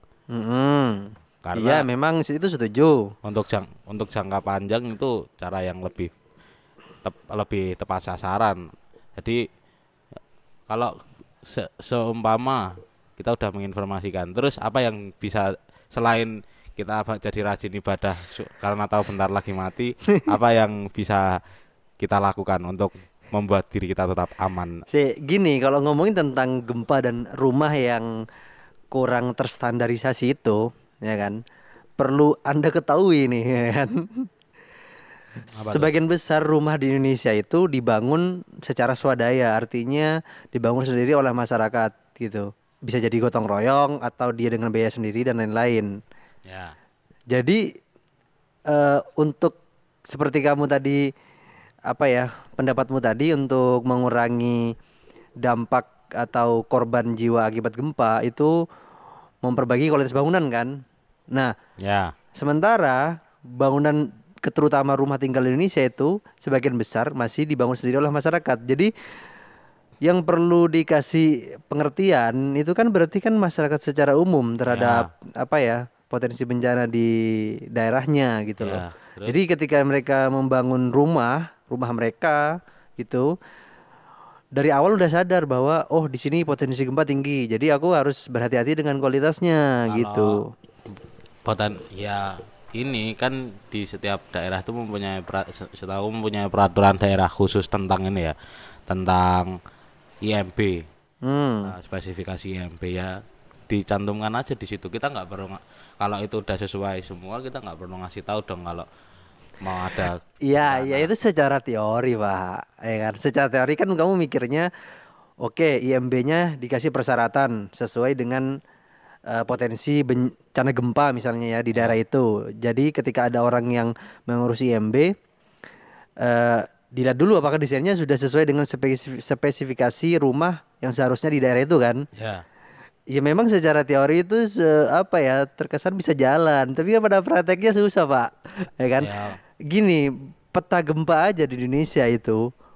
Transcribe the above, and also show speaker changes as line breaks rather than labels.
Mm-mm.
Karena-
Iya, memang itu setuju.
untuk jang untuk jangka panjang itu cara yang lebih tep- lebih tepat sasaran jadi kalau se- seumpama kita udah menginformasikan terus apa yang bisa selain kita jadi rajin ibadah karena tahu bentar lagi mati apa yang bisa kita lakukan untuk membuat diri kita tetap aman
Si gini, kalau ngomongin tentang gempa dan rumah yang kurang terstandarisasi itu, ya kan, perlu Anda ketahui nih, ya kan.
Apa?
Sebagian besar rumah di Indonesia itu dibangun secara swadaya, artinya dibangun sendiri oleh masyarakat gitu. Bisa jadi gotong royong atau dia dengan biaya sendiri dan lain-lain.
ya
Jadi eh, untuk seperti kamu tadi apa ya pendapatmu tadi untuk mengurangi dampak atau korban jiwa akibat gempa itu memperbaiki kualitas bangunan kan. Nah,
ya
sementara bangunan terutama rumah tinggal di Indonesia itu sebagian besar masih dibangun sendiri oleh masyarakat. Jadi yang perlu dikasih pengertian itu kan berarti kan masyarakat secara umum terhadap apa ya potensi bencana di daerahnya gitu loh.
Ya, terus?
Jadi ketika mereka membangun rumah, rumah mereka gitu dari awal udah sadar bahwa oh di sini potensi gempa tinggi. Jadi aku harus berhati-hati dengan kualitasnya
Kalau-
gitu.
Poten ya ini kan di setiap daerah itu mempunyai setahu mempunyai peraturan daerah khusus tentang ini ya tentang IMB
Hmm.
Nah, spesifikasi IMB ya dicantumkan aja di situ kita nggak perlu kalau itu udah sesuai semua kita nggak perlu ngasih tahu dong kalau mau ada
Iya, ya itu secara teori, Pak. Ya kan? Secara teori kan kamu mikirnya oke, IMB-nya dikasih persyaratan sesuai dengan eh, potensi bencana gempa misalnya ya di daerah itu. Jadi ketika ada orang yang mengurus IMB eh dilihat dulu apakah desainnya sudah sesuai dengan spesif- spesifikasi rumah yang seharusnya di daerah itu kan.
ya
Ya memang secara teori itu se- apa ya terkesan bisa jalan, tapi kan pada prakteknya susah pak, ya kan?
Ya.
Gini peta gempa aja di Indonesia itu